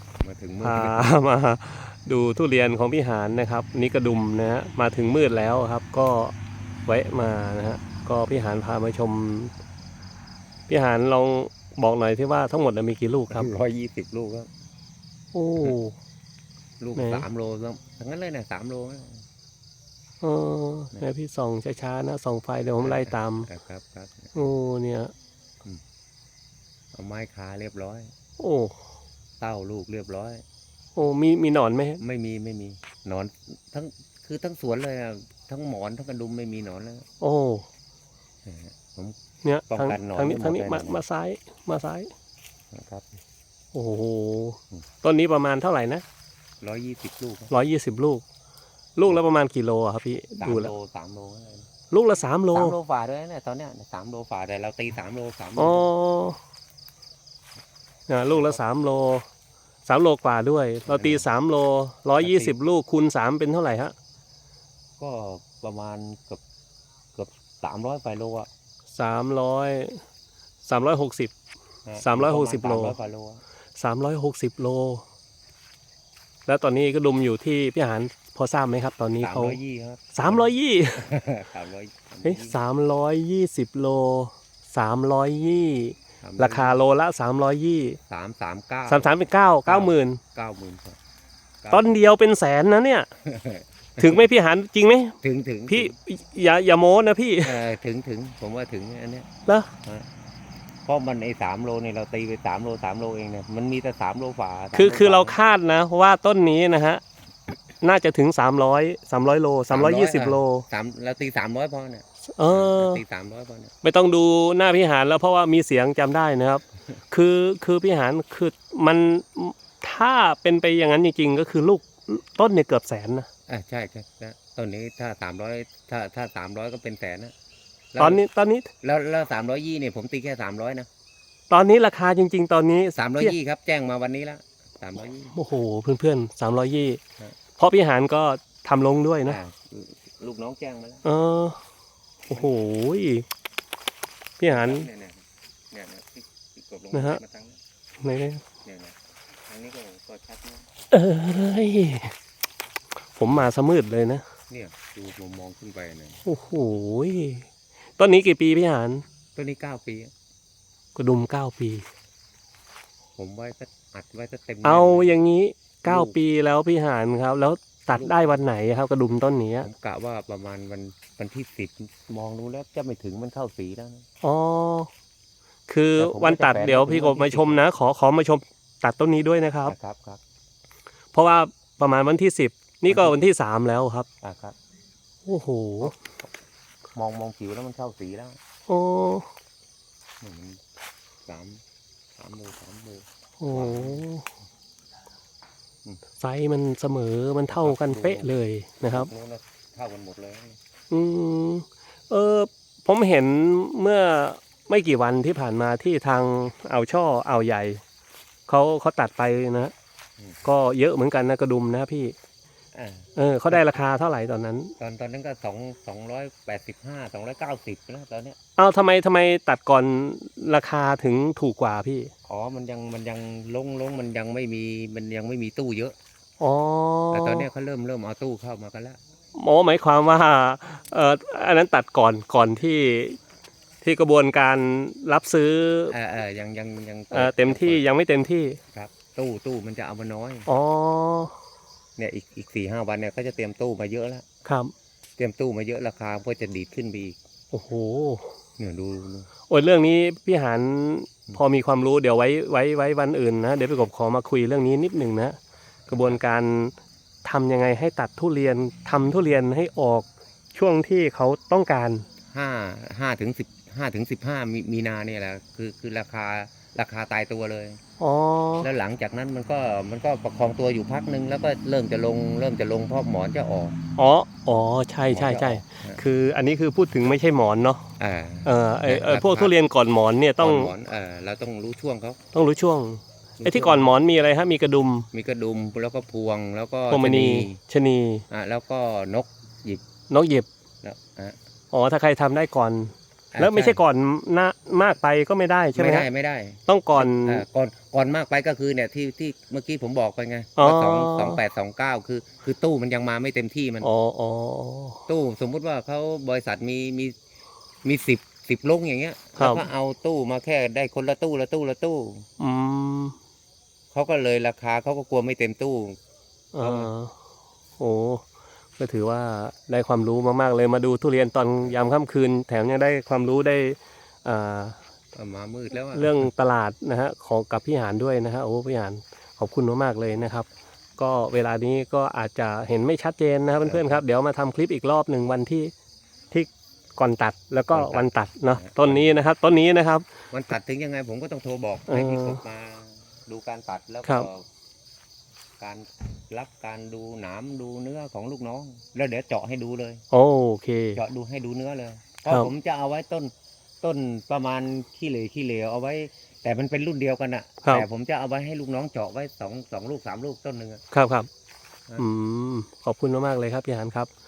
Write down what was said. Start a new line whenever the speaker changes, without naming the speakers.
มาถึงมือ
พามาดูทุเรียนของพี่หานนะครับ นี่กระดุมนะฮะมาถึงมืดแล้วครับ ก็แวะมานะฮะก็พี่หานพามาชม พี่หานลองบอกหน่อยที่ว่าทั้งหมดมีกี่ลูกครับ
ร้อยยี่สิบลูกครับ
โอ้
ลูก
ไหน
สามโลแล้วทั้งนั้นเลยนะสามโลนะ
เออแม่พี่ส่องช้าๆนะส่องไฟเดี๋ยวผมไล่ตาม
ครับครับครับ
โอ้เนี่ย
เอาไม้คาเรียบร้อย
โอ้
เต้าลูกเรียบร้อย
โอ้มีมีหนอนไหมฮะ
ไม่มีไม่มีหนอนทั้งคือทั้งสวนเลยอะทั้งหมอนทั้งกระดุมไม่มีหนอนเลย
โอ้
เออผม
เนี่ย
ป้อง
ทาง
กันหนอน
ทางนี้
ไม่หมด
ทางนี้
เลย
มา
นะ
มาซ้ายมาซ้าย
นะครับ
โอ้โห
อืม
ต้นนี้ประมาณเท่าไหร่นะ
ร้อยยี่สิบลูกครับ
ร้อยยี่สิบลูก ลูกละประมาณกี่โลอะครับพี่
สาม
ดูแล้ว
โลสามโลอะไร
ลูกละสามโล
สามโลฝ่าด้วยนะตอนเนี้ยสามโลฝ่าแต่เราตีสามโลสามโล
อ๋อเนี่ยลูกละสามโลสามโลกว่าด้วย เราตีสามโลร้อยยี่สิบลูกคูณสามเป็นเท่าไหร่ฮะ
ก็ประมาณเกือบเกือบสามร้อยไฟโลอะ
สามร้อยสามร้อยหกสิบ
นะ
สามร้อยหกสิบโล
ประมาณสามร้อยไฟโลอะ
สามร้อยหกสิบโล แล้วตอนนี้ก็ดุมอยู่ที่พี่หารพอทราบไหมครับ ตอนนี้
สาม
เขา
ร้อยยี่ครับ
สามร้อยยี่
สามร้อย
เฮ้ยสามร้อยยี่สิบโลสามร้อยยี่
สมอย
ราคาโลละสามร้อยยี่
สามสามเก้า
สามสามเป็นเก้าเก้าหมื่น
เก้าหมื่นครับ
ต้นเดียวเป็นแสนนะเนี่ย ถึงไหมพี่หารจริงไหม
ถึงถึง
พี่อย่าอย่าโม้นะพี่
เออถึงถึงผมว่าถึงอันเนี้ย
นะ
เพราะมันไอ้สามโลเนี่ยเราตีไปสามโลสามโลเองเนี่ยมันมีแต่สามโลฝาสม
คือ
โล
คือ
ฝ
เราคาดนะว่าต้นนี้นะฮะน่าจะถึงสามร้อยสามร้อยโลสามร้อยยี่สิบโล
สามเราตีสามร้อยพอเนี่ย
เออ
ตีสามร้อยพอเนี่ย
ไม่ต้องดูหน้าพี่หารแล้วเพราะว่ามีเสียงจำได้นะครับ คือคือพี่หารคือมันถ้าเป็นไปอย่างนั้นจริงๆก็คือลูกต้นเนี่ยเกือบแสนนะ
อ่าใช่ใช่ใช่ต้นนี้ถ้าสามร้อยถ้าถ้าสามร้อยก็เป็นแสนนะแล้ว
ตอนนี้ตอนนี้
แล้วแล้วสามร้อยยี่เนี่ยผมตีแค่สามร้อยนะ
ตอนนี้ราคาจริง ๆ ตอนนี้
สามร้อยยี่ครับแจ้งมาวันนี้แล้วสามร้อยยี่
โอ้โหเพื่อนๆสามร้อยยี่
ครับ
เพราะพี่หารก็ทำลงด้วยนะ
อ่าลูกน้องแจ้งมาแล้ว
เออ โอ้โหพี่หาร
เนี่ยเนี่ยเนี่ยเนี่ยที่ที่กดลง
นะฮะ
มาทางนี้
ไหน
เนี่ยเนี่ยทางนี้ก็ก็ชัดนะ
เอ้ยผมมาสมืดเลยนะ
เนี่ยดูผมมองขึ้นไปเนี่ย
โอ้โหต้นนี้กี่ปีพี่หาร
ต้นนี้เก้าปี
กระดุมเก้าปี
ผมไว้ก็อัดไว้ก็เต็ม
เอา
แน่นล
อย่างนี้เก้า
ลูก
ปีแล้วพี่หารครับ แล้ว ตัดได้วันไหนครับกระดุมต้นนี้
ผมกะว่าประมาณวันวันที่สิบมองดูแล้วจะไม่ถึงมันเข้าสีแล้วนะ
อ๋อคือ
แต่ผม
วันตัด
ก็จะแฝง
เดี๋ยว
ไว้
พี่
ถึง
ก
วั
บ
นที่
มาชมนะ ขอขอมาชมตัดต้นนี้ด้วยนะครับ
ครับครับ
เพราะว่าประมาณวันที่สิบนี่ก็วันที่สามแล้วครับ
อ่าครับ
โอ้โห
มองมองผิวแล้วมันเข้าสีแล้ว
โอ้
เนี่ยมันสามสามโลสามโล
โอ้โห
อืม
ไซส์มันเสมอมันเท่ากันเป๊ะเลยนะครับ
โน้นนะเท่ากันหมดเลย
อืมเออผมเห็นเมื่อไม่กี่วันที่ผ่านมาที่ทางอ่าวช่ออ่าวใหญ่เขาเขาตัดไปนะก็เยอะเหมือนกันนะกระดุมนะพี่
อ่า
เออเขาได้ราคาเท่าไหร่ตอนนั้น
ตอนตอนนั้นก็สองสองร้อยแปดสิบห้าสองร้อยเก้าสิบแล้วตอนเนี้ย
เอาทำไมทำไมตัดก่อนราคาถึงถูกกว่าพี่
อ๋อ มันยังมันยังลงลงมันยังไม่มีมันยังไม่มีตู้เยอะ
อ๋อ
แต่ตอนเนี้ยเขาเริ่มเริ่มเอาตู้เข้ามากันแล้ว
หมอหมายความว่าเอออันนั้นตัดก่อนก่อนที่ที่กระบวนการรับซื้อ
เออเออยังยังยัง
เออเต็มที่ยังไม่เต็มที่
ครับ ตู้ตู้มันจะเอามาน้อย
อ๋อ
เนี่ยอีกอีกสี่ห้าวันเนี่ยเขาจะเตรียมตู้มาเยอะแล้ว
ครับ
เตรียมตู้มาเยอะราคาก็จะดีดขึ้นไปอีก
โอ้โห
เนี่ยดูดู
โอ้ยเรื่องนี้พี่หานพอมีความรู้เดี๋ยวไว้ไว้ไว้วันอื่นนะเดี๋ยวพี่กบขอมาคุยเรื่องนี้นิดหนึ่งนะกระบวนการทำยังไงให้ตัดทุเรียนทำทุเรียนให้ออกช่วงที่เขาต้องการ
ห้าห้าถึงสิบห้าถึงสิบห้ามีมีนาเนี่ยแหละคือคือราคาราคาตายตัวเลย
อ๋อ
แล้วหลังจากนั้นมันก็มันก็ประคองตัวอยู่พักหนึ่งแล้วก็เริ่มจะลงเริ่มจะลงเพราะหมอนจะออก
อ๋ออ๋อใช่ใช่ใช่
หมอนจะออก
คืออันนี้คือพูดถึงไม่ใช่หมอนเนาะ
อ่า
เออไอเออ
ครับ
พวกทุเรียนก่อนหมอนเนี่ยต้อง
หมอนเออเราต้องรู้ช่วงเขา
ต้องรู้ช่วงไอ้ที่ก่อนหมอนมีอะไรฮะมีกระดุม
มีกระดุมแล้วก็พวงแล้วก็
พวงมณีชะนี
อ่าแล้วก็นกหยิบ
นกหยิบ
แล้วอะ
อ๋อถ้าใครทำได้ก่อน แล้วไม่ใช่ก่อนหน้ามากไปก็ไม่ได้ใช่ไหม
ไม่ได้
ฮะ
ไม่ได้
ต้องก่อน
เอ่อก่อนก่อนมากไปก็คือเนี่ยที่ที่เมื่อกี้ผมบอกไปไง
อ๋อ
ว่าสองสองแปดสองเก้าคือ คือตู้มันยังมาไม่เต็มที่มัน
อ๋ออ๋อ
ตู้สมมุติว่าเขาบริษัทมีมีมีสิบสิบลงอย่างเงี้ย
ครั
แล้ว
บ
ก็เอาตู้มาแค่ได้คนละตู้ละตู้ละตู้
อืม
เขาก็เลยราคาเขาก็กลัวไม่เต็มตู้
อ่าโอ้ ก็ถือว่าได้ความรู้มากๆเลยมาดูทุเรียนตอนยามค่ำคืน แถมยังได้ความรู้ได้อ่า
เอามามืดแล้วอะ
เรื่องตลาดนะฮะของกับพี่หานด้วยนะฮะโอ้พี่หานขอบคุณมากๆเลยนะครับ ก็เวลานี้ก็อาจจะเห็นไม่ชัดเจนนะครับเพื่อนๆครับ เดี๋ยวมาทำคลิปอีกรอบหนึ่งวันที่ที่ก่อนตัดแล้วก็วันตัดเนาะต้นนี้นะครับต้นนี้นะครับ
มันตัดถึงยังไงผมก็ต้องโทรบอก
เออ
ให้พี่กบมาดูการตัดแล้ว
ครั
ก็
บ
การรับการดูหนามดูเนื้อของลูกน้อง แล้วเดี๋ยวเจาะให้ดูเลย
โอเค
เจาะดูให้ดูเนื้อเลยเพ
ครั
ราะ
บ
ผมจะเอาไว้ต้นต้นประมาณขี้เหร่ขี้เหร่เอาไว้ แต่มันเป็นรุ่นเดียวกันอะแต่ผมจะเอาไว้ให้ลูกน้องเจาะไว้สองสองลูกสามลูกต้นหนึ่งอะ
ครับครับ
ครับ
อืม ขอบคุณมากๆเลยครับพี่หานครับ